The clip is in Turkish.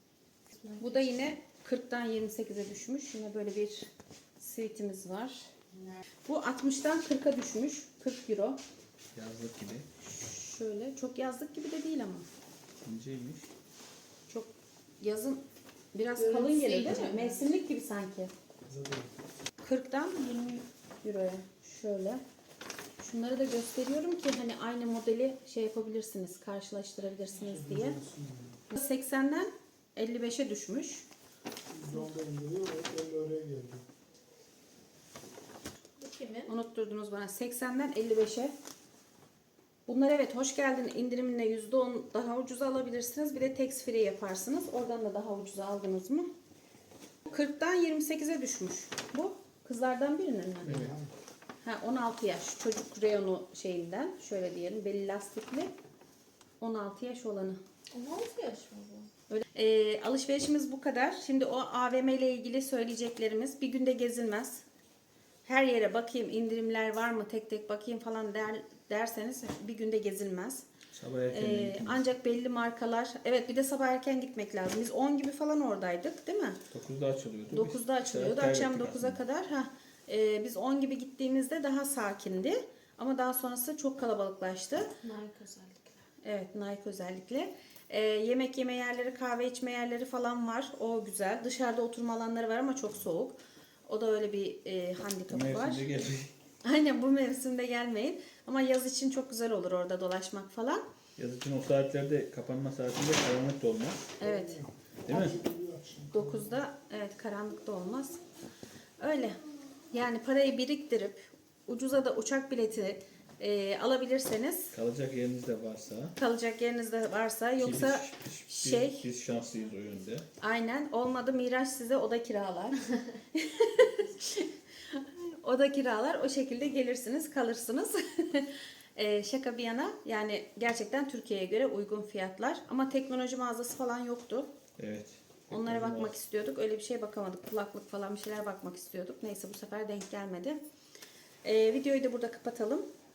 Bu da yine 40'tan 28'e düşmüş. Yine böyle bir sivitimiz var. Bu 60'tan 40'a düşmüş. 40 euro. Yazlık gibi. Şöyle çok yazlık gibi de değil ama. İnceymiş. Çok yazın biraz Görüntüsü kalın gelir değil mi? Mevsimlik gibi sanki. 40'tan 20 euroya şöyle. Şunları da gösteriyorum ki hani aynı modeli şey yapabilirsiniz, karşılaştırabilirsiniz diye. 80'den 55'e düşmüş. %10'da indiriyor, 50 oraya geldi. Bu kimin? Unutturdunuz bana. 80'den 55'e. Bunlar evet hoş geldin indirimle %10 daha ucuza alabilirsiniz. Bir de tax free yaparsınız. Oradan da daha ucuza aldınız mı? 40'tan 28'e düşmüş. Bu kızlardan birinin mi? Ha 16 yaş çocuk reyonu şeyinden şöyle diyelim belli lastikli 16 yaş olanı. 16 yaş mı bu? Öyle. Ee, alışverişimiz bu kadar. Şimdi o AVM ile ilgili söyleyeceklerimiz bir günde gezilmez. Her yere bakayım indirimler var mı tek tek bakayım falan der, derseniz bir günde gezilmez. Sabah erken Ee, ancak belli markalar evet bir de sabah erken gitmek lazım. Biz 10 gibi falan oradaydık değil mi? 9'da açılıyordu. 9'da açılıyordu. Akşam 9'a kadar. Ha, e, biz 10 gibi gittiğimizde daha sakindi. Ama daha sonrası çok kalabalıklaştı. Nike özellikle. Evet Nike özellikle. E, yemek yeme yerleri, kahve içme yerleri falan var. O güzel. Dışarıda oturma alanları var ama çok soğuk. O da öyle bir e, handikapı var. Aynen bu mevsimde gelmeyin. Ama yaz için çok güzel olur orada dolaşmak falan. Yaz için o saatlerde kapanma saatinde karanlık da olmaz. Evet. Değil mi? 9'da evet karanlıkta olmaz. Öyle. Yani parayı biriktirip ucuza da uçak bileti e, alabilirseniz Kalacak yeriniz de varsa. kalacak yeriniz de varsa ki yoksa biz, biz, şey biz şanslıyız o yönde. aynen olmadı Miraç size oda kiralar. oda kiralar o şekilde gelirsiniz kalırsınız. E, şaka bir yana yani gerçekten Türkiye'ye göre uygun fiyatlar ama teknoloji mağazası falan yoktu. Evet. Onlara bakmak istiyorduk. Öyle bir şeye bakamadık. Kulaklık falan bir şeyler bakmak istiyorduk. Neyse bu sefer denk gelmedi. Ee, videoyu da burada kapatalım.